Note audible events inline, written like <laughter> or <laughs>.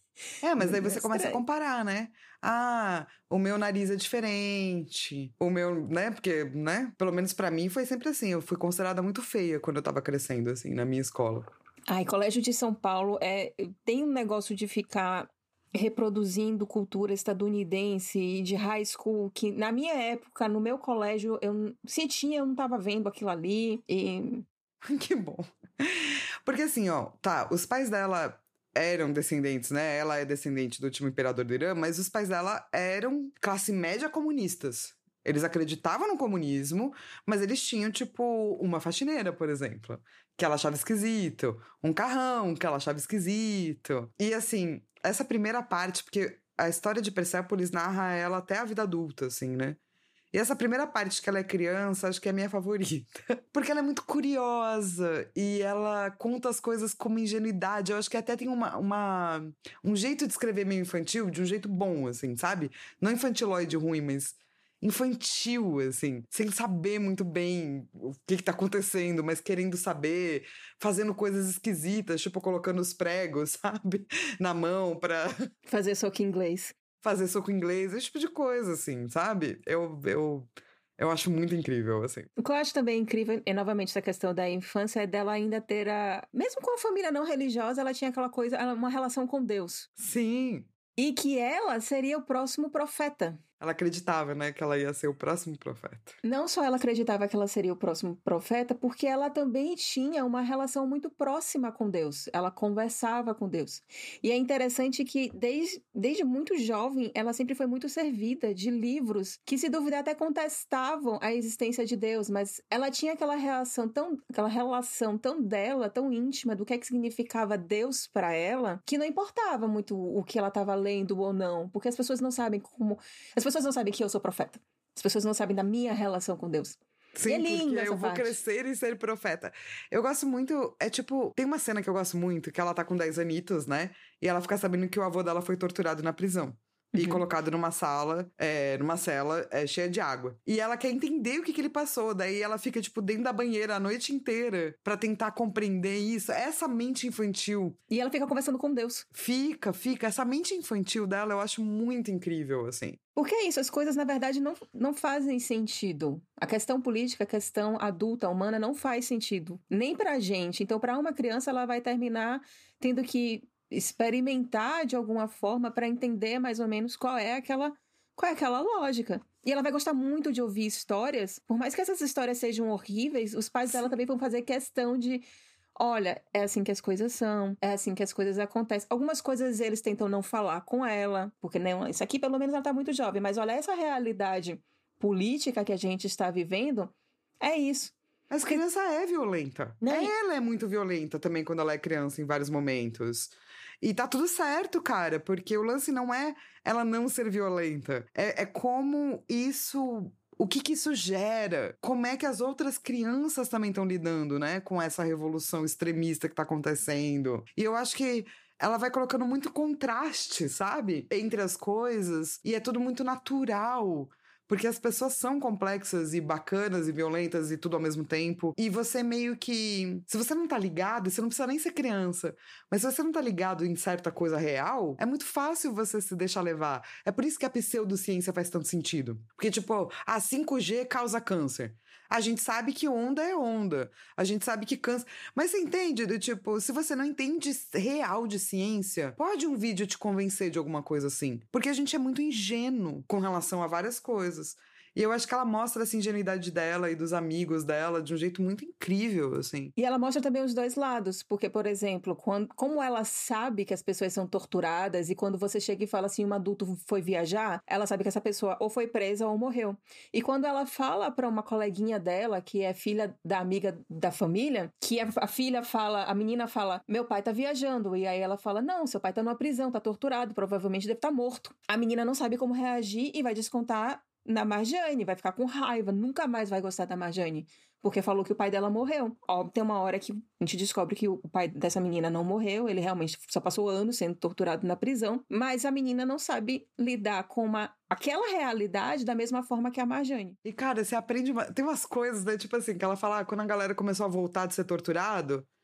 É, mas aí <laughs> você começa a comparar, né? Ah, o meu nariz é diferente. O meu, né? Porque, né? Pelo menos para mim foi sempre assim. Eu fui considerada muito feia quando eu tava crescendo, assim, na minha escola. Ai, colégio de São Paulo é tem um negócio de ficar reproduzindo cultura estadunidense e de high school que na minha época no meu colégio eu se tinha eu não tava vendo aquilo ali e <laughs> que bom porque assim ó tá os pais dela eram descendentes, né? Ela é descendente do último imperador do Irã, mas os pais dela eram classe média comunistas. Eles acreditavam no comunismo, mas eles tinham, tipo, uma faxineira, por exemplo, que ela achava esquisito, um carrão que ela achava esquisito. E assim, essa primeira parte, porque a história de Persépolis narra ela até a vida adulta, assim, né? E essa primeira parte que ela é criança, acho que é a minha favorita. <laughs> Porque ela é muito curiosa e ela conta as coisas com ingenuidade. Eu acho que até tem uma, uma, um jeito de escrever meio infantil, de um jeito bom, assim, sabe? Não infantiloide ruim, mas infantil, assim, sem saber muito bem o que, que tá acontecendo, mas querendo saber, fazendo coisas esquisitas, tipo colocando os pregos, <laughs> sabe, na mão pra. Fazer soco inglês. Fazer soco inglês, esse tipo de coisa, assim, sabe? Eu. eu eu acho muito incrível, assim. O que eu acho também incrível, é novamente essa questão da infância, é dela ainda ter a. Mesmo com a família não religiosa, ela tinha aquela coisa, uma relação com Deus. Sim. E que ela seria o próximo profeta. Ela acreditava, né, que ela ia ser o próximo profeta. Não só ela acreditava que ela seria o próximo profeta, porque ela também tinha uma relação muito próxima com Deus. Ela conversava com Deus. E é interessante que desde, desde muito jovem, ela sempre foi muito servida de livros que, se duvidar, até contestavam a existência de Deus, mas ela tinha aquela relação tão, aquela relação tão dela, tão íntima do que é que significava Deus para ela, que não importava muito o que ela estava lendo ou não, porque as pessoas não sabem como as pessoas não sabem que eu sou profeta. As pessoas não sabem da minha relação com Deus. Sim, é porque eu vou parte. crescer e ser profeta. Eu gosto muito. É tipo, tem uma cena que eu gosto muito, que ela tá com 10 anitos, né? E ela fica sabendo que o avô dela foi torturado na prisão e Uhum. colocado numa sala, é, numa cela é, cheia de água. E ela quer entender o que, que ele passou. Daí ela fica, tipo, dentro da banheira a noite inteira pra tentar compreender isso. Essa mente infantil. E ela fica conversando com Deus. Fica, fica. Essa mente infantil dela eu acho muito incrível, assim. Porque é isso, as coisas na verdade não, não fazem sentido. A questão política, a questão adulta, humana, não faz sentido. Nem pra gente. Então, pra uma criança, ela vai terminar tendo que experimentar de alguma forma para entender mais ou menos qual é aquela qual é aquela lógica. E ela vai gostar muito de ouvir histórias, por mais que essas histórias sejam horríveis, os pais dela também vão fazer questão de Olha, é assim que as coisas são, é assim que as coisas acontecem. Algumas coisas eles tentam não falar com ela, porque não, isso aqui pelo menos ela tá muito jovem, mas olha essa realidade política que a gente está vivendo, é isso. Mas criança é violenta. E- Ela é muito violenta também quando ela é criança, em vários momentos. E tá tudo certo, cara, porque o lance não é ela não ser violenta. É, é como isso. O que que isso gera? Como é que as outras crianças também estão lidando, né? Com essa revolução extremista que tá acontecendo. E eu acho que ela vai colocando muito contraste, sabe? Entre as coisas. E é tudo muito natural. Porque as pessoas são complexas e bacanas e violentas e tudo ao mesmo tempo. E você meio que. Se você não tá ligado, você não precisa nem ser criança. Mas se você não tá ligado em certa coisa real, é muito fácil você se deixar levar. É por isso que a pseudociência faz tanto sentido. Porque, tipo, a 5G causa câncer. A gente sabe que onda é onda. A gente sabe que câncer. Mas você entende? Do tipo, se você não entende real de ciência, pode um vídeo te convencer de alguma coisa assim. Porque a gente é muito ingênuo com relação a várias coisas. E eu acho que ela mostra essa ingenuidade dela e dos amigos dela de um jeito muito incrível, assim. E ela mostra também os dois lados, porque, por exemplo, quando, como ela sabe que as pessoas são torturadas e quando você chega e fala assim, um adulto foi viajar, ela sabe que essa pessoa ou foi presa ou morreu. E quando ela fala para uma coleguinha dela, que é filha da amiga da família, que a, filha fala, a menina fala, meu pai tá viajando, e aí ela fala, não, seu pai tá numa prisão, tá torturado, provavelmente deve estar tá morto. A menina não sabe como reagir e vai descontar na Marjane, vai ficar com raiva, nunca mais vai gostar da Marjane, porque falou que o pai dela morreu. Ó, tem uma hora que a gente descobre que o pai dessa menina não morreu, ele realmente só passou anos sendo torturado na prisão, mas a menina não sabe lidar com uma aquela realidade da mesma forma que a Marjane. E cara, você aprende uma... tem umas coisas, né, tipo assim, que ela fala, ah, quando a galera começou a voltar de ser torturado,